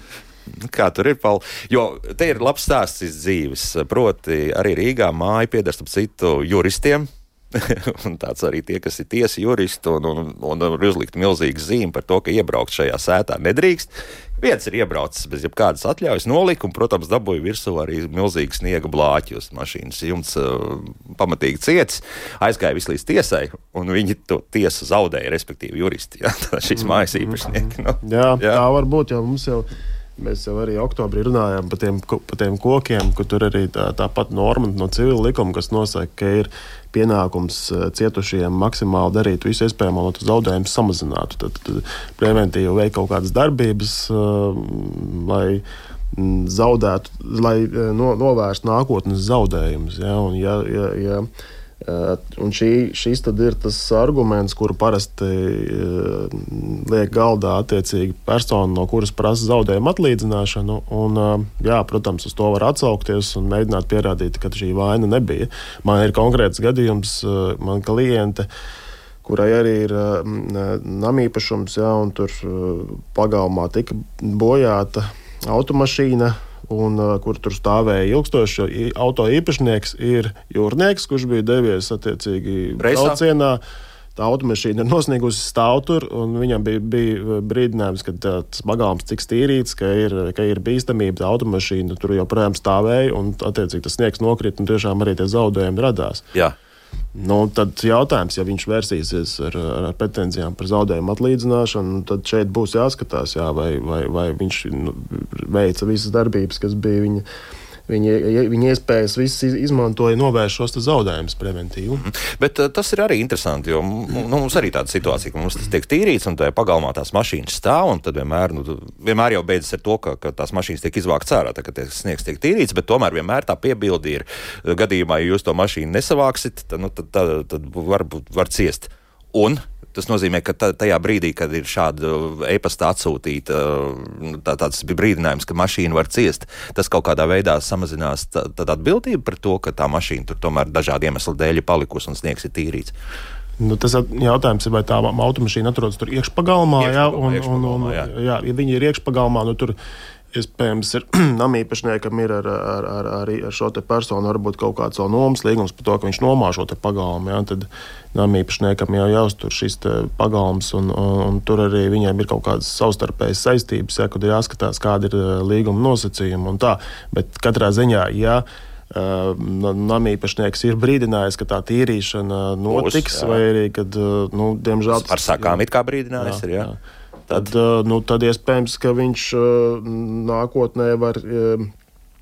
Kā tur ir? Paul? Jo te ir labs stāsts iz dzīves. Proti, arī Rīgā māja pieder starp citu juristiem, un tāds arī tie, kas ir tiesa juristi, un, un, un ir uzlikta milzīga zīme par to, ka iebraukt šajā sētā nedrīkst. Viens ir iebraucis bez jebkādas atļaujas, nolika, un, protams, dabūja virsū arī milzīgu sniega blāķi uz mašīnas. Jumts uh, pamatīgi ciets, aizgāja visu līdz tiesai, un viņi to tiesu zaudēja, respektīvi, juristi. Jā, šīs mājas īpašnieki. Nu, jā, jā, tā var būt, jo mums jau ir Mēs jau arī oktobrī runājām par tiem, par tiem kokiem, kur tur arī tā, tāpat norma no civila likuma, kas nosaka, ka ir pienākums eh, cietušajiem maksimāli darīt visu iespējamo, lai tas zaudējums samazinātu. Tad, tad preventīvi veikt kaut kādas darbības, uh, lai mm, zaudētu, lai eh, no, novērstu nākotnes zaudējumus. Ja? Un, ja, ja, ja, un šī, šis ir tas arguments, kuru parasti liek galdā attiecīgi persona, no kuras prasa zaudējumu atlīdzināšanu. Un, jā, protams, uz to var atsaukties un mēģināt pierādīt, ka šī vaina nebija. Man ir konkrēts gadījums, man kliente kurai arī ir uh, namīpašums, ja, un tur pagalmā tika bojāta automašīna un uh, kur tur stāvēja ilgstoši. Auto īpašnieks ir jūrnieks, kurš bija devies attiecīgi braucienā. Tā automašīna ir nosniegusi stāvu tur, un viņam bija, bija brīdinājums, ka tas pagalms tiks tīrīts, ka ir, ka ir bīstamība. Tā automašīna tur joprojām stāvēja, un attiecīgi tas sniegs nokrita, un tiešām arī tie zaudējumi radās. Jā. Nu, tad jautājums, ja viņš vērsīsies ar, ar pretenzijām par zaudējumu atlīdzināšanu, tad šeit būs jāskatās, jā, vai, vai, vai viņš nu, veica visas darbības, kas bija viņa Viņi, viņi iespējas visas izmantoja, novērst šos zaudējumus preventīvi. -hmm. Bet uh, tas ir arī interesanti, jo nu, mums arī tāda situācija, ka mums tas tiek tīrīts un tajā pagalmā tās mašīnas stāv, un tad vienmēr, nu, vienmēr jau beidzas ar to, ka, ka tās mašīnas tiek izvāktas ārā, tā, kad sniegs tiek tīrīts, bet tomēr vienmēr tā piebildi ir gadījumā, ja jūs to mašīnu nesavāksit, tad, nu, tad, tad, tad var, var ciest. Un Tas nozīmē, ka tajā brīdī, kad ir šāda e-pasta atsūtīta, tā, tāds bija brīdinājums, ka mašīna var ciest, tas kaut kādā veidā samazinās atbildību par to, ka tā mašīna tur tomēr dažādu iemeslu dēļ ir palikusi un sniegs ir tīrīts. Nu, tas jautājums ir, vai tā automašīna atrodas tur iekšpagalmā, iekšpagalmā, jā, un, iekšpagalmā, un, un, jā. Jā, ja viņi ir iekšpagalmā, nu, tur Iespējams, ir namīpašniekam ir ar, ar, ar, ar, ar šo personu varbūt kaut kāds nomas līgums par to, ka viņš nomā šo pagalmu. Ja? Tad namīpašniekam jau jāuztur šis pagalms, un, un, un tur arī viņiem ir kaut kādas savstarpējas saistības, ja, kad ir jāskatās, kāda ir līguma nosacījuma un tā. Bet katrā ziņā, ja namīpašnieks ir brīdinājis, ka tā tīrīšana notiks, Būs, vai arī, kad, nu, diemžēl. Ar sakām it kā brīdinājis jā, ir, jā. jā. Tad, nu, tad iespējams, ka viņš nākotnē var